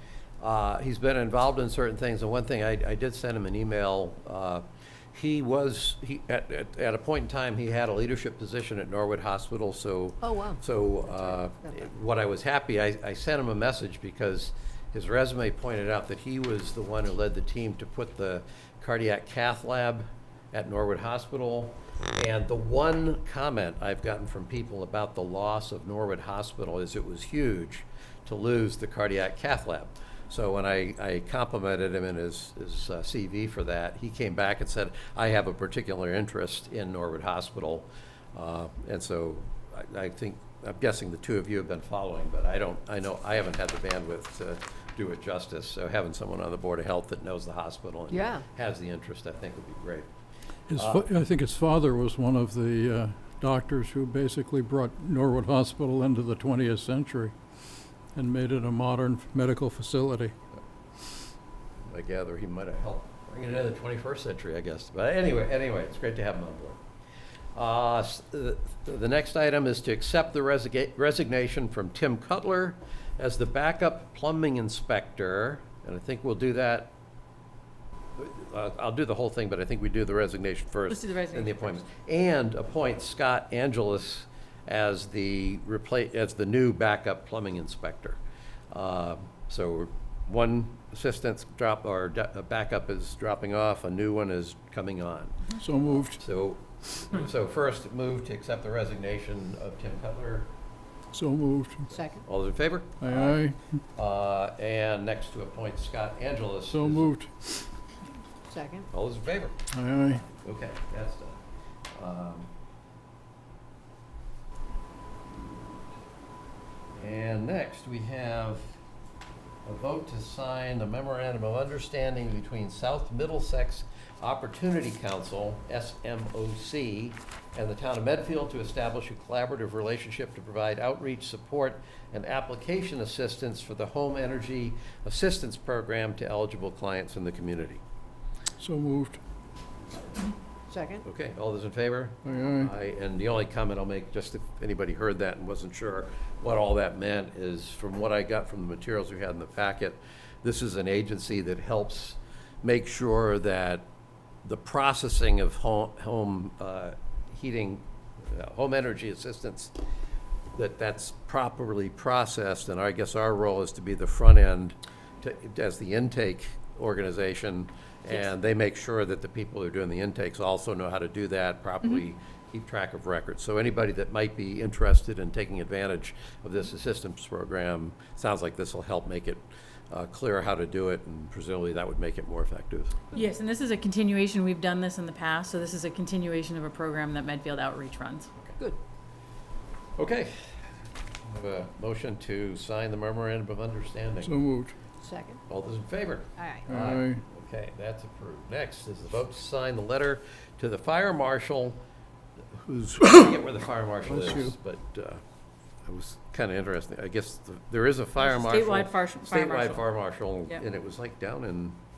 Uh, He's been involved in certain things, and one thing, I, I did send him an email. uh, He was, he, at, at, at a point in time, he had a leadership position at Norwood Hospital, so. Oh, wow. So uh, That's right. what I was happy, I, I sent him a message because his resume pointed out that he was the one who led the team to put the cardiac cath lab at Norwood Hospital. And the one comment I've gotten from people about the loss of Norwood Hospital is it was huge to lose the cardiac cath lab. So when I, I complimented him in his, his uh, CV for that, he came back and said, I have a particular interest in Norwood Hospital. Uh, And so I- I think, I'm guessing the two of you have been following, but I don't, I know, I haven't had the bandwidth to do it justice. So having someone on the Board of Health that knows the hospital Yeah. and has the interest, I think would be great. His, fa- I think his father was one of the uh, doctors who basically brought Norwood Hospital into the 20th century and made it a modern f- medical facility. I gather he might have helped bring it into the 21st century, I guess. But anyway, anyway, it's great to have him on board. Uh, s- The the next item is to accept the resiga- resignation from Tim Cutler as the backup plumbing inspector, and I think we'll do that. uh, I'll do the whole thing, but I think we do the resignation first. Let's do the And the resignation appointment. And appoint Scott Angelus as the repla, as the new backup plumbing inspector. Uh, So one assistant drop, or da- uh, backup is dropping off, a new one is coming on. So moved. So, so first, move to accept the resignation of Tim Cutler. So moved. Second? All those in favor? Aye aye. Uh, And next to appoint Scott Angelus. So as- moved. Second? All those in favor? Aye aye. Okay, that's done. Um, And next, we have a vote to sign the memorandum of understanding between South Middlesex Opportunity Council, SMOC, and the town of Medfield to establish a collaborative relationship to provide outreach, support, and application assistance for the home energy assistance program to eligible clients in the community. So moved. Second? Okay, all those in favor? Aye aye. I- And the only comment I'll make, just if anybody heard that and wasn't sure what all that meant, is from what I got from the materials we had in the packet, this is an agency that helps make sure that the processing of ho- home uh, heating, uh, home energy assistance, that that's properly processed, and I guess our role is to be the front end, to- as the intake organization, and they make sure that the people who are doing the intakes also know how to do that properly, keep track of records. So anybody that might be interested in taking advantage of this assistance program, sounds like this will help make it uh, clear how to do it, and presumably that would make it more effective. Yes, and this is a continuation, we've done this in the past, so this is a continuation of a program that Medfield Outreach runs. Good. Okay. Have a motion to sign the memorandum of So understanding. moved. Second? All those in favor? Aye. Aye aye. Okay, that's approved. Next is the vote to sign the letter to the fire marshal, who's, I forget where the fire marshal Bless is, but uh, it was kind of interesting. I guess th- there is a fire There's a marshal. statewide fire- fire marshal. Statewide fire marshal, Yep. and it was like down in